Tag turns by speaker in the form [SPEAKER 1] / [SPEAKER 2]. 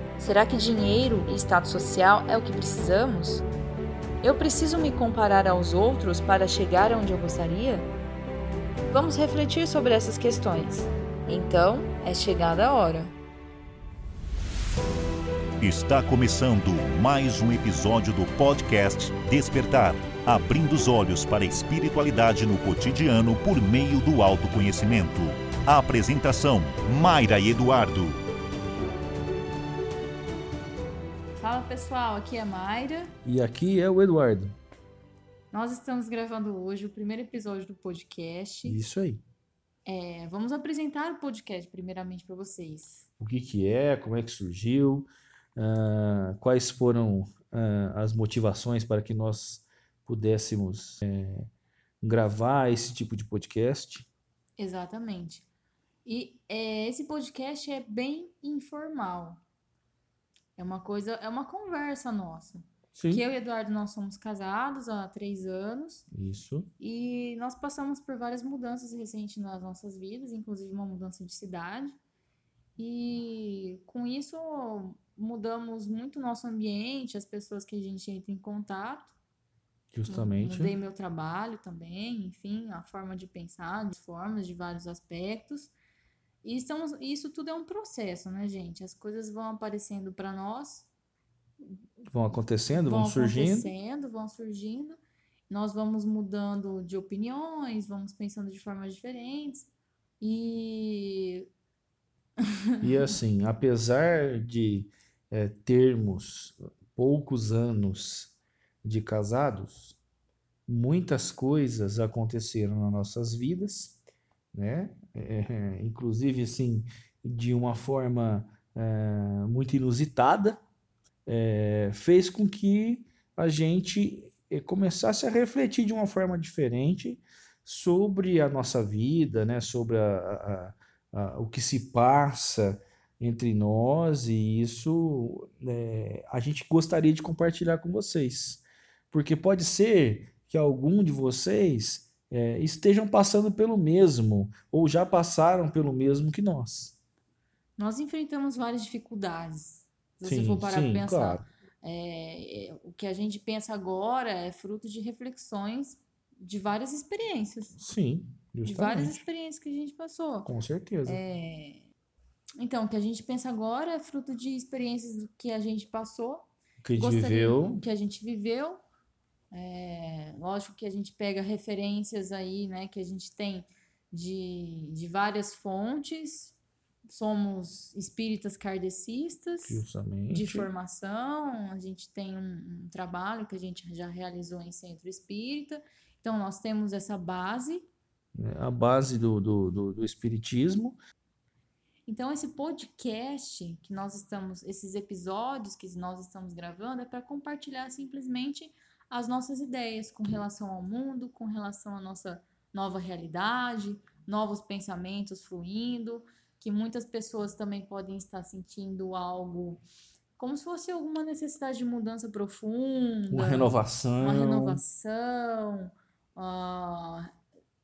[SPEAKER 1] Será que dinheiro e status social é o que precisamos? Eu preciso me comparar aos outros para chegar onde eu gostaria? Vamos refletir sobre essas questões. Então, é chegada a hora.
[SPEAKER 2] Está começando mais um episódio do podcast Despertar abrindo os olhos para a espiritualidade no cotidiano por meio do autoconhecimento. A apresentação: Mayra e Eduardo.
[SPEAKER 1] Fala pessoal, aqui é Mayra.
[SPEAKER 3] E aqui é o Eduardo.
[SPEAKER 1] Nós estamos gravando hoje o primeiro episódio do podcast.
[SPEAKER 3] Isso aí.
[SPEAKER 1] É, vamos apresentar o podcast primeiramente para vocês.
[SPEAKER 3] O que, que é, como é que surgiu, uh, quais foram uh, as motivações para que nós pudéssemos é, gravar esse tipo de podcast.
[SPEAKER 1] Exatamente. E é, esse podcast é bem informal. É uma coisa, é uma conversa nossa.
[SPEAKER 3] Sim.
[SPEAKER 1] Que eu e Eduardo nós somos casados há três anos
[SPEAKER 3] Isso.
[SPEAKER 1] e nós passamos por várias mudanças recentes nas nossas vidas, inclusive uma mudança de cidade. E com isso mudamos muito o nosso ambiente, as pessoas que a gente entra em contato.
[SPEAKER 3] Justamente.
[SPEAKER 1] Mudei meu trabalho também, enfim, a forma de pensar, de formas, de vários aspectos. E estamos, isso tudo é um processo, né, gente? As coisas vão aparecendo para nós,
[SPEAKER 3] Vão acontecendo, vão, surgindo.
[SPEAKER 1] acontecendo, vão surgindo. Nós vamos mudando de opiniões, vamos pensando de formas diferentes. E
[SPEAKER 3] E assim, apesar de é, termos poucos anos de casados, muitas coisas aconteceram nas nossas vidas, né? É, inclusive, assim, de uma forma é, muito inusitada, é, fez com que a gente eh, começasse a refletir de uma forma diferente sobre a nossa vida, né? Sobre a- a- a- a- o que se passa entre nós e isso né, a gente gostaria de compartilhar com vocês, porque pode ser que algum de vocês eh, estejam passando pelo mesmo ou já passaram pelo mesmo que nós.
[SPEAKER 1] nós enfrentamos várias dificuldades. Se você for parar para pensar, É, é, o que a gente pensa agora é fruto de reflexões de várias experiências,
[SPEAKER 3] sim,
[SPEAKER 1] de várias
[SPEAKER 3] justamente,
[SPEAKER 1] experiências que a gente passou.
[SPEAKER 3] com certeza.
[SPEAKER 1] É, Então, o que a gente pensa agora é fruto de experiências do que a gente passou,
[SPEAKER 3] que a gente
[SPEAKER 1] gostaria-
[SPEAKER 3] viveu,
[SPEAKER 1] que a gente viveu. É, Lógico que a gente pega referências aí, né, que a gente tem de, de várias fontes. Somos espíritas kardecistas
[SPEAKER 3] justamente.
[SPEAKER 1] de formação, a gente tem um, um trabalho que a gente já realizou em centro espírita, então nós temos essa base.
[SPEAKER 3] né, a base do, do, do, do espiritismo.
[SPEAKER 1] Então, esse podcast que nós estamos, esses episódios que nós estamos gravando, é para compartilhar simplesmente as nossas ideias com relação ao mundo, com relação à nossa nova realidade, novos pensamentos fluindo, que muitas pessoas também podem estar sentindo algo como se fosse alguma necessidade de mudança profunda.
[SPEAKER 3] Uma renovação.
[SPEAKER 1] uma renovação, ah,